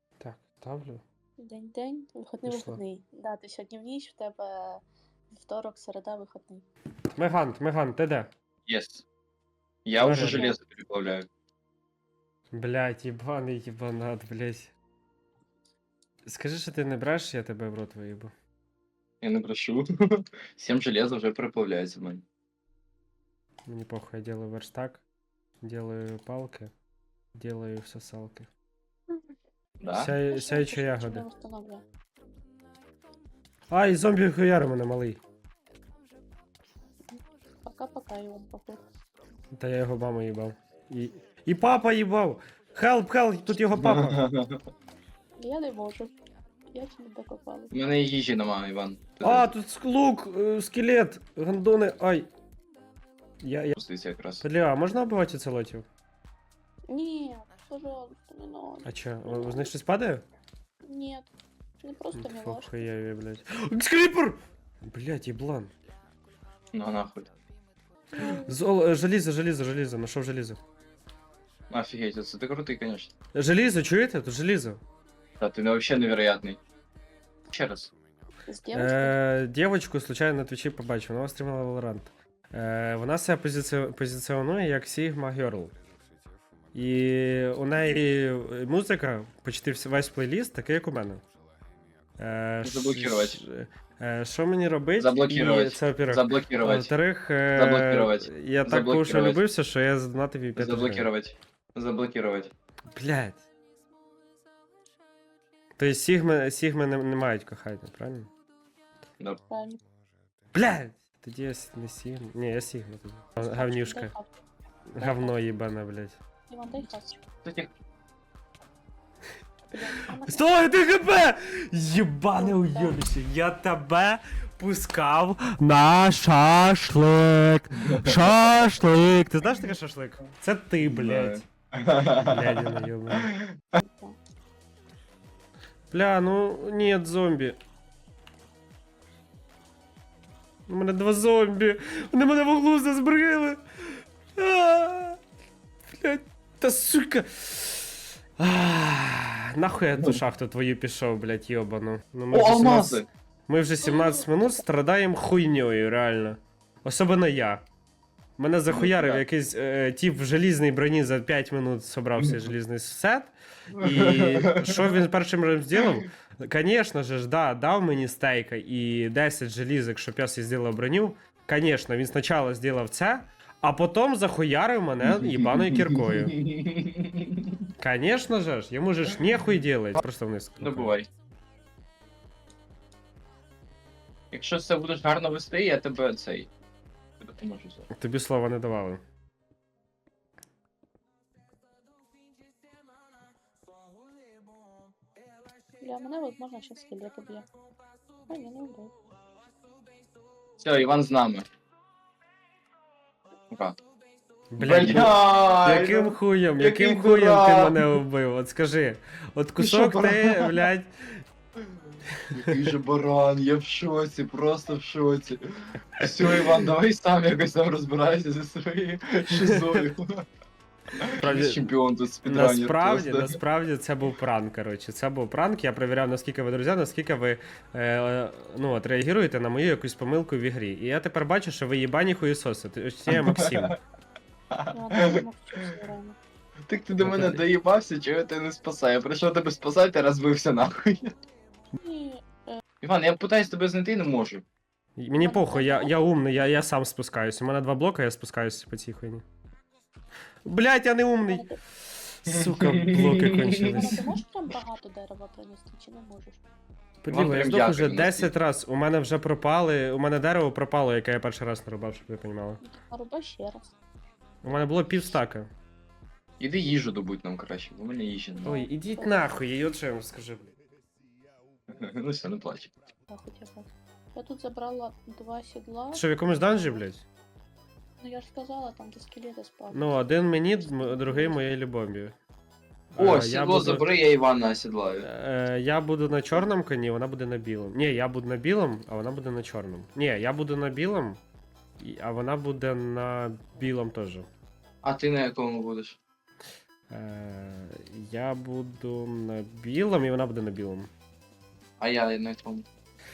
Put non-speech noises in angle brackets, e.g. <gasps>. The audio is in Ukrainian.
Так, ставлю. день-день, вихідний Пішло. вихідний. Да, ти сьогодні в ніч, в тебе вівторок, середа, вихідний. Мегант, Мегант, ти де? Yes. Я уже Порядок. железо переплавляю. Блять, єбаний єбанат, блять. Скажи, що ти не бреш, я тебе в рот виїбу. Я не прошу. <laughs> 7 железа уже переплавляется, мань. Мені похуй, я делаю верстак, делаю палки, делаю сосалки. Да? Ся... Сяючі ягоди. Ай, зомбі хуяри мене малий. Пока-пока, Іван, походу. Та я його маму їбав. І, і папа їбав! Хелп, хелп, тут його папа. <laughs> Я не можу. Я тебе докопала. У мене їжі нема, Іван. Ти А, тут ск- лук, е, скелет, гандони, ай. Я, я... Пуститься якраз. Бля, а можна вбивати оцелотів? Ні, пожалуйста, не надо. А чо, у- з них щось падає? Ні. Не просто милашка. Фохуєві, блядь. <gasps> Скрипер! Блядь, еблан. Ну нахуй. Зол... е, Желізо, желізо, желізо, нашов желізо. Офігеть, це ти крутий, конечно. Желізо, чуєте? Тут желізо. Та ти вообще невероятний. Ще раз. З дівчинкою? Е, Дівочку случайно на твічі побачив, вона стрімила Valorant. Е, вона себе позиці... позиціонує як Sigma Girl. І у неї музика, почти весь плейліст, такий, як у мене. Е, Заблокувати. е, Що мені робити? Заблокувати. Це во-первых. Заблокировать. Во-вторых, е, я так ушам любився, що я задонатив їй 5 гривень. Заблокировать. Заблокировать. Блядь. Тобто Сігми, Сігми не, не мають кохання, правильно? Да. Блядь! Тоді я не Сігма. Ні, я Сігма тоді. Говнюшка. Говно їбане, блядь. Іван, дай Стой, ти ГП! Єбане уйобище, я тебе пускав на шашлик. Шашлик. Ти знаєш таке шашлик? Це ти, блядь. Блядь, найобаний. Бля, ну нет, зомбі. У мене два зомбі. Вони мене в углу зазбрили. А, Блядь, та сука. А, Нахуй я ту шахту твою пішов, блядь, йобану. Ну, ми О, вже 17 алмази! Ми вже 17 минут страдаємо хуйньою, реально. Особливо я. Мене захуярив якийсь е, тіп в желізній броні за 5 минут собрався желізний сет. І <laughs> що він першим разом зробив? Звісно ж, да, дав мені стейка і 10 желізок, щоб я собі зробив броню. Звісно, він спочатку зробив це, а потім захуярив мене їбаною кіркою. <laughs> Звісно же ж, йому же ж нехуй делать. Просто вниз. Добувай. Якщо це будеш гарно вести, я тебе цей. Все. Тобі слова не давали. Бля, мене от можна ще скелет уб'є. А, я не вбив. Все, Іван з нами. Ура. Блядь, ну, Бля, яким хуєм, який яким хуєм ти дурак. мене вбив? От скажи. От кусок що, ти, баран? блядь. Який же баран, я в шоці, просто в шоці. Все, Іван, давай сам якось там розбирайся зі своєю шизою. Справді- Чемпіон тут Насправді, просто. насправді це був пранк, коротше. Це був пранк. Я перевіряв, наскільки ви друзі, наскільки ви е, ну, от, реагуєте на мою якусь помилку в ігрі. І я тепер бачу, що ви їбані хуєсоси. Ось я Максим. <laughs> Так ти до мене доїбався, чого я тебе не спасаю? Я прийшов тебе спасати, а розбився нахуй. Іван, я питаюсь тебе знайти і не можу. Мені похуй, я, я умний, я, я сам спускаюсь. У мене два блока, я спускаюсь по цій хуйні. Блять, я не умний. Сука, блоки кончились. ти можеш прям багато дерева принести, чи не можеш? Подіва, я прям здох уже вносить. 10 раз. У мене вже пропали. У мене дерево пропало, яке я перший раз нарубав, щоб ви розуміли. Ну, ще раз. У мене було півстака. Іди їжу добудь нам краще, бо в мене їжі немає. Ой, ідіть нахуй, я от що я вам скажу, блядь. Ну все, не плач. Хоча б. Я тут забрала два сідла. Ти Що в якомусь данжі, блядь? Ну я ж сказала, там де скелети спав. Ну, один мені, м- другий моєї любові. О, Е, сідло буду- забери, я Івана осідлаю. Е, я буду на чорному коні, вона буде на білому. Ні, я буду на білому, а вона буде на чорному. Ні, я буду на білому, і- а вона буде на білому теж. А ти на якому будеш? Е, я буду на білому, і вона буде на білому. А я на.